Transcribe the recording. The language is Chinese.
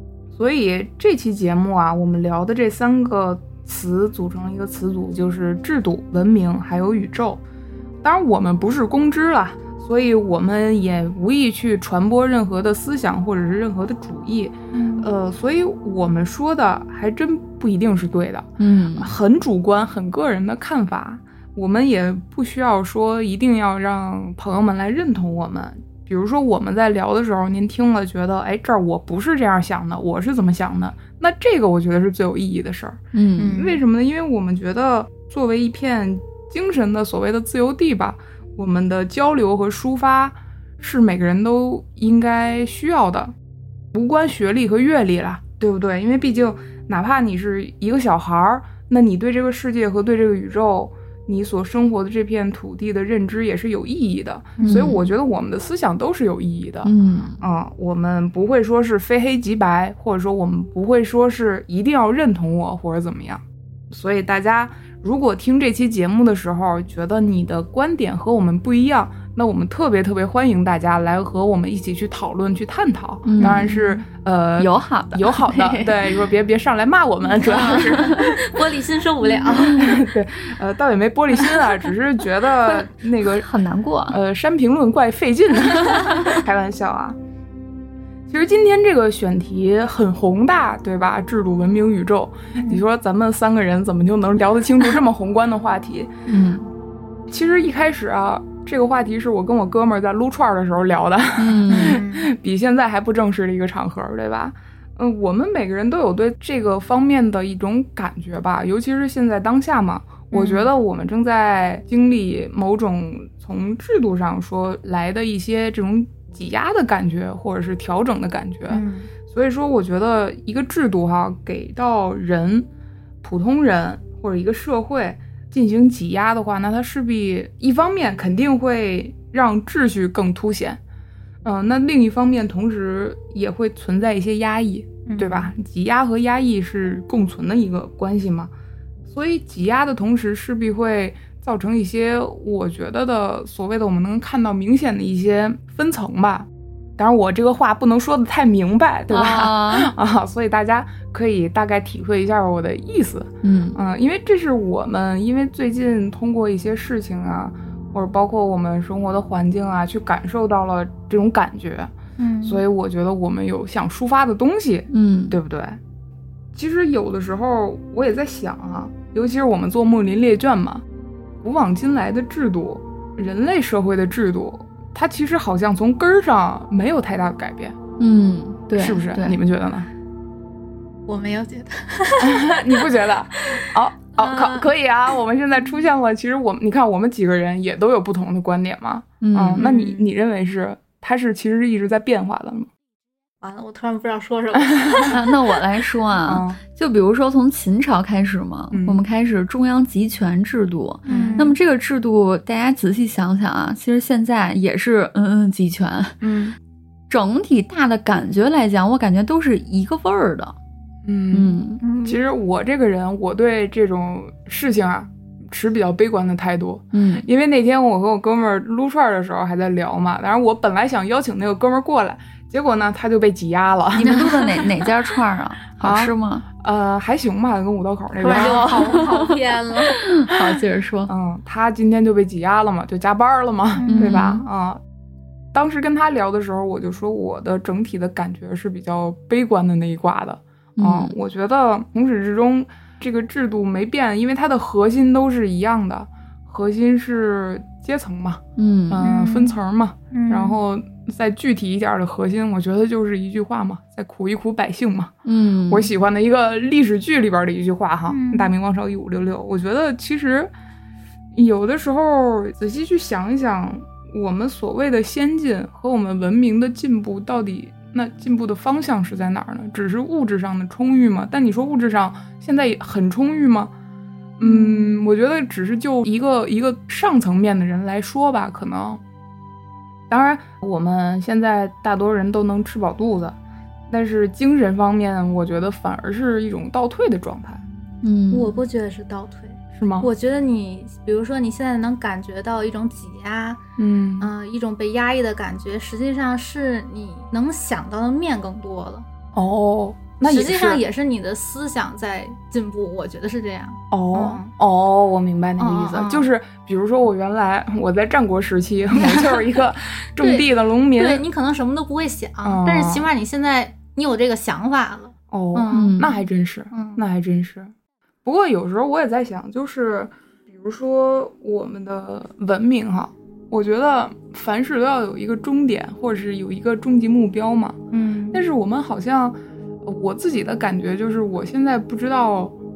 所以这期节目啊，我们聊的这三个词组成了一个词组，就是制度、文明还有宇宙。当然，我们不是公知啦，所以我们也无意去传播任何的思想或者是任何的主义。呃，所以我们说的还真不一定是对的，嗯很主观、很个人的看法。我们也不需要说一定要让朋友们来认同我们。比如说我们在聊的时候，您听了觉得，哎，这儿我不是这样想的，我是怎么想的？那这个我觉得是最有意义的事儿。嗯为什么呢？因为我们觉得作为一片精神的所谓的自由地吧，我们的交流和抒发是每个人都应该需要的，无关学历和阅历啦，对不对？因为毕竟哪怕你是一个小孩儿，那你对这个世界和对这个宇宙。你所生活的这片土地的认知也是有意义的，所以嗯我觉得我们的思想都是有意义的。嗯嗯，我们不会说是非黑即白，或者说我们不会说是一定要认同我或者怎么样。所以大家如果听这期节目的时候，觉得你的观点和我们不一样，那我们特别特别欢迎大家来和我们一起去讨论、去探讨。嗯当然是呃友好的，友好的嗯对，说别别上来骂我们，主要 是玻璃心受不了。对，呃，倒也没玻璃心啊，只是觉得那个很难过。呃，删评论怪费劲的，开玩笑啊。其实今天这个选题很宏大，对吧？制度、文明、宇宙，你说咱们三个人怎么就能聊得清楚这么宏观的话题？嗯其实一开始啊，这个话题是我跟我哥们儿在撸串儿的时候聊的，嗯比现在还不正式的一个场合，对吧？嗯，我们每个人都有对这个方面的一种感觉吧，尤其是现在当下嘛，我觉得我们正在经历某种从制度上说来的一些这种挤压的感觉，或者是调整的感觉。嗯所以说，我觉得一个制度哈、给到人、普通人或者一个社会进行挤压的话，那它势必一方面肯定会让秩序更凸显，嗯、那另一方面同时也会存在一些压抑，对吧？挤压和压抑是共存的一个关系嘛，所以挤压的同时势必会造成一些我觉得的所谓的我们能看到明显的一些分层吧。当然，我这个话不能说的太明白，对吧？啊 啊，所以大家可以大概体会一下我的意思。嗯嗯，因为这是我们因为最近通过一些事情啊，或者包括我们生活的环境啊，去感受到了这种感觉，嗯所以我觉得我们有想抒发的东西，嗯，对不对？其实有的时候我也在想啊，尤其是我们做睦林列卷嘛，古往今来的制度，人类社会的制度，它其实好像从根儿上没有太大的改变，嗯对，是不是？对你们觉得呢？我没有觉得，你不觉得？哦哦，可嗯可以啊！我们现在出现了，其实我们你看，我们几个人也都有不同的观点嘛。嗯，嗯那你你认为是它是其实一直在变化的吗？完了，我突然不知道说什么。那那我来说啊，啊， 就比如说从秦朝开始嘛嗯，我们开始中央集权制度。嗯那么这个制度，大家仔细想想啊，其实现在也是嗯嗯集权。嗯整体大的感觉来讲，我感觉都是一个味儿的。嗯，嗯其实我这个人，我对这种事情啊持比较悲观的态度。嗯因为那天我和我哥们儿撸串儿的时候还在聊嘛，当然我本来想邀请那个哥们儿过来，结果呢他就被挤压了， 你们住的哪哪家串儿啊？好啊吃吗？呃还行吧，跟五道口那突 边然就儿，跑跑偏了。好，接着说。嗯，他今天就被挤压了嘛，就加班儿了嘛，嗯对吧？啊、当时跟他聊的时候，我就说我的整体的感觉是比较悲观的那一挂的。啊嗯我觉得从始至终这个制度没变，因为它的核心都是一样的。核心是阶层嘛，嗯嗯、嗯分层嘛，嗯然后再具体一点的核心，我觉得就是一句话嘛，再苦一苦百姓嘛。嗯，我喜欢的一个历史剧里边的一句话哈，嗯大明王朝一五六六。我觉得其实有的时候仔细去想一想，我们所谓的先进和我们文明的进步，到底那进步的方向是在哪儿呢？只是物质上的充裕吗？但你说物质上现在也很充裕吗？嗯，我觉得只是就一个一个上层面的人来说吧，可能。当然，我们现在大多人都能吃饱肚子，但是精神方面，我觉得反而是一种倒退的状态，嗯，我不觉得是倒退，是吗？我觉得你，比如说你现在能感觉到一种挤压，嗯嗯、一种被压抑的感觉，实际上是你能想到的面更多了。哦，那实际上是也是你的思想在进步，我觉得是这样。哦、嗯哦，我明白那个意思，嗯嗯嗯就是比如说我原来我在战国时 期，我就是一个种地的农民，对你可能什么都不会想，哦但是起码你现在你有这个想法了。哦，嗯那还真是，嗯，那还真是。不过有时候我也在想，就是比如说我们的文明哈，我觉得凡事都要有一个终点，或者是有一个终极目标嘛。嗯但是我们好像，呃我自己的感觉就是，我现在不知道